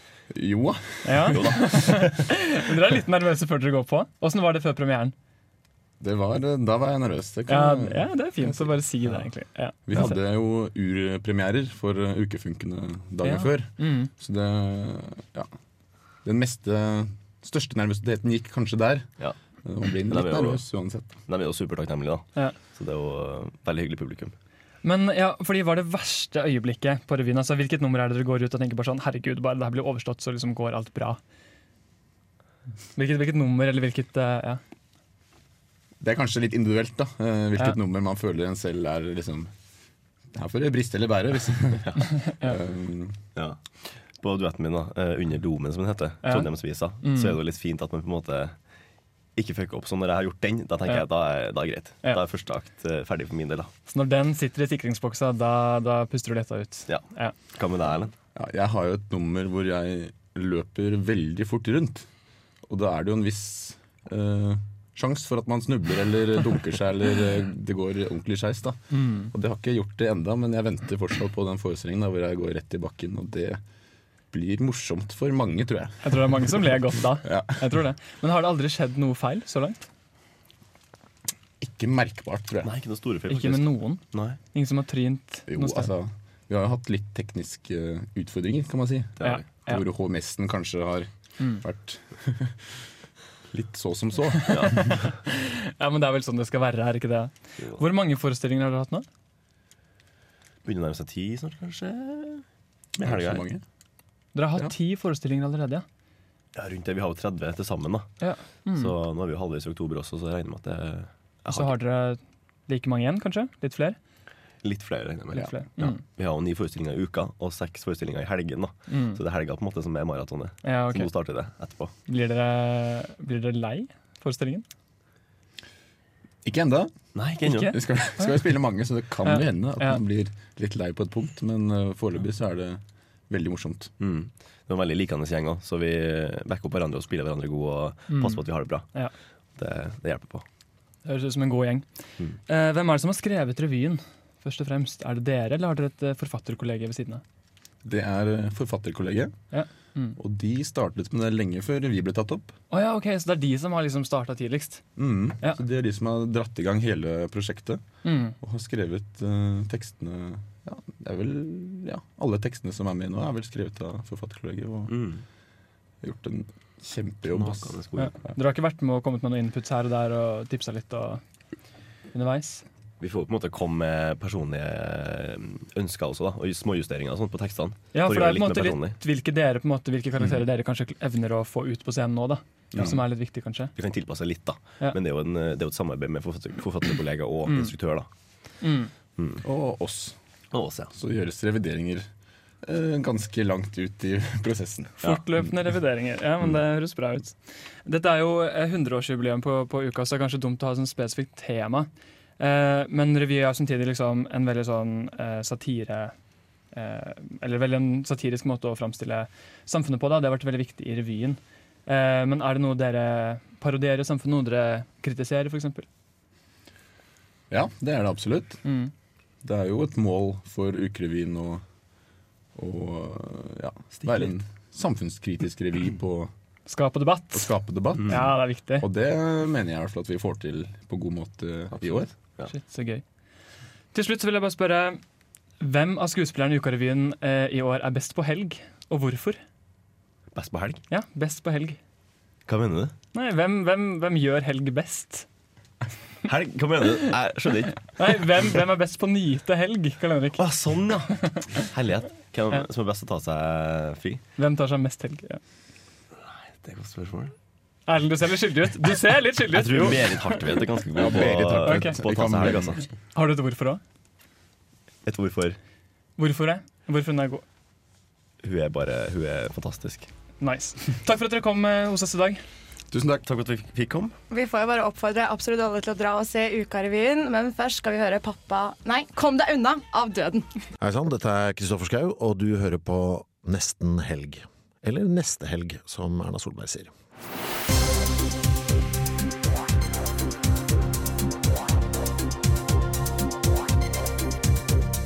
Jo da. Ja. Jo da. Men dere er litt nervøse før dere går på. Åssen var det før premieren? Det var, eh, da var jeg nervøs. Det Ja, kan, ja, det er fint å bare si det, egentlig. Ja. Vi hadde jo urpremierer for eh, ukefunkene dagen Ja. før. Mm. Så det Ja. Den meste største nervøsiteten gikk kanskje der. Ja. Man blir litt er nervøs uansett. De er jo supertakknemlige, da. Ja. Så det er jo uh, veldig hyggelig publikum. Men ja, fordi var det verste øyeblikket på revyen? Altså, hvilket nummer er det dere går ut og tenker bare sånn Herregud, bare det her blir overstått, så liksom går alt bra? Hvilket, hvilket nummer, eller hvilket uh, Ja. Det er kanskje litt individuelt, da. eh, Hvilket Ja. nummer man føler en selv er liksom Her får det briste eller bære. Hvis. um, Ja. På duetten min, da, eh, under Domen, som den heter, Ja. Trondheimsvisa, Mm. så er det jo litt fint at man på en måte ikke fucker opp. Så når jeg har gjort den, da tenker Ja. jeg at da er det greit. Ja. Da er første akt ferdig for min del. da Så når den sitter i sikringsboksa, da, da puster du letta ut? Ja. Ja. Hva med deg, Erlend? ja, jeg har jo et nummer hvor jeg løper veldig fort rundt. Og da er det jo en viss uh, sjanse for at man snubler eller dunker seg eller eh, det går ordentlig skeis. Mm. Og det har ikke gjort det enda, men jeg venter fortsatt på den forestillingen da, hvor jeg går rett i bakken. Og det blir morsomt for mange, tror jeg. Jeg tror det er mange som ler godt da. Ja. Jeg tror det. Men har det aldri skjedd noe feil så langt? Ikke merkbart, tror jeg. Nei, ikke noe store feil. Ikke med noen? Nei. Ingen som har trynt Jo, noe sted? altså, vi har jo hatt litt tekniske eh, utfordringer, kan man si. Det er Ja. Ja. Hvor HMS-en kanskje har Mm. vært litt så som så. Ja, men det er vel sånn det skal være, er ikke det? Hvor mange forestillinger har dere hatt nå? Begynner å nærme seg ti snart, kanskje? Med Er det helga. Dere har hatt Ja. ti forestillinger allerede, ja. Ja, rundt det. Vi har jo 30 til sammen, da. ja. Mm. Så nå er vi jo halvveis i oktober også, så jeg regner med at det er, Så har dere like mange igjen, kanskje? Litt flere? Litt flere, regner jeg med. Litt flere. Ja. Mm. Vi har jo ni forestillinger i uka, og seks forestillinger i helgen. da Mm. Så det er helga på en måte som er maratonet. Ja, Så nå starter det etterpå. Blir dere, blir dere lei forestillingen? Ikke ennå. Ikke? Vi skal, skal spille mange, så det kan Ja. jo hende at Ja. man blir litt lei på et punkt. Men uh, foreløpig så er det veldig morsomt. Mm. Det er en veldig likende gjeng òg, så vi backer opp hverandre og spiller hverandre gode og Mm. passer på at vi har det bra. Ja. Det, det hjelper på. Det høres ut som en god gjeng. Mm. Eh, hvem er det som har skrevet revyen? Først og fremst? Er det dere, eller har dere et eh, ved siden av? Det er uh, Forfatterkollegiet, Ja. Mm. og de startet med det lenge før vi ble tatt opp. Oh, ja, ok, Så det er de som har liksom starta tidligst? Mm. Ja. Så Det er de som har dratt i gang hele prosjektet Mm. og har skrevet uh, tekstene ja, det er vel, ja, Alle tekstene som er med nå, er vel skrevet av Forfatterkollegiet. Og Mm. har gjort en Kjempejobb. Ja. Dere har ikke vært med og kommet med noen inputs her og der og tipsa litt og underveis? Vi får på en måte komme med personlige eh, ønsker også, da, og småjusteringer og sånt på tekstene. Ja, For for det er på en måte litt litt hvilke, dere, på en måte, hvilke karakterer Mm. dere kanskje evner å få ut på scenen nå, da. Ja. Som er litt viktig, kanskje. Vi kan tilpasse litt, da. Ja. Men det er jo, en, det er jo et samarbeid med forfatter, forfatterkollega og Mm. instruktør. da. Mm. Og oss. Og oss, ja. Så gjøres revideringer eh, ganske langt ut i prosessen. Fortløpende revideringer. Ja, men det høres bra ut. Dette er jo eh, 100-årsjubileum på, på uka, så det er kanskje dumt å ha sånn spesifikt tema. Eh, men revy er samtidig liksom en veldig sånn eh, satire eh, Eller veldig en satirisk måte å framstille samfunnet på. da Det har vært veldig viktig i revyen. Eh, men er det noe dere parodierer samfunnet, noe dere kritiserer, f.eks.? Ja, det er det absolutt. Mm. Det er jo et mål for Ukerevyen å, å ja, være en samfunnskritisk revy på Skape debatt. skape debatt. Ja, det er viktig. Og det mener jeg i hvert fall at vi får til på god måte i år. Shit, så gøy. Til slutt så vil jeg bare spørre hvem av skuespillerne i Ukarevyen eh, i år er best på helg, og hvorfor? Best på helg? Ja, best på helg. Hva mener du? Nei, hvem, hvem, hvem gjør helg best? Helg? Hva mener du? Jeg skjønner ikke. Nei, hvem, hvem er best på å nyte helg, Karl Henrik? Å, sånn, ja. Herlighet. Hvem Ja. som er best til å ta seg fri? Hvem tar seg mest helg? Ja. Det er et godt spørsmål. Erlend, du ser litt skyldig ut. Du ser litt skyldig Jeg ut. tror Jo. Berit Hartvedt er ganske god på, ja, okay. På å ta seg helg. Altså. Har du et hvorfor for òg? Et hvorfor. Hvorfor det? Hvorfor hun er god? Hun er bare Hun er fantastisk. Nice. Takk for at dere kom eh, hos oss i dag. Tusen takk. Takk for at vi fikk komme. Vi får jo bare oppfordre absolutt alle til å dra og se Ukarevyen, men først skal vi høre Pappa Nei, Kom deg unna av døden. Hei sann, dette er Kristoffer Schau, og du hører på Nesten helg. Eller Neste helg, som Erna Solberg sier.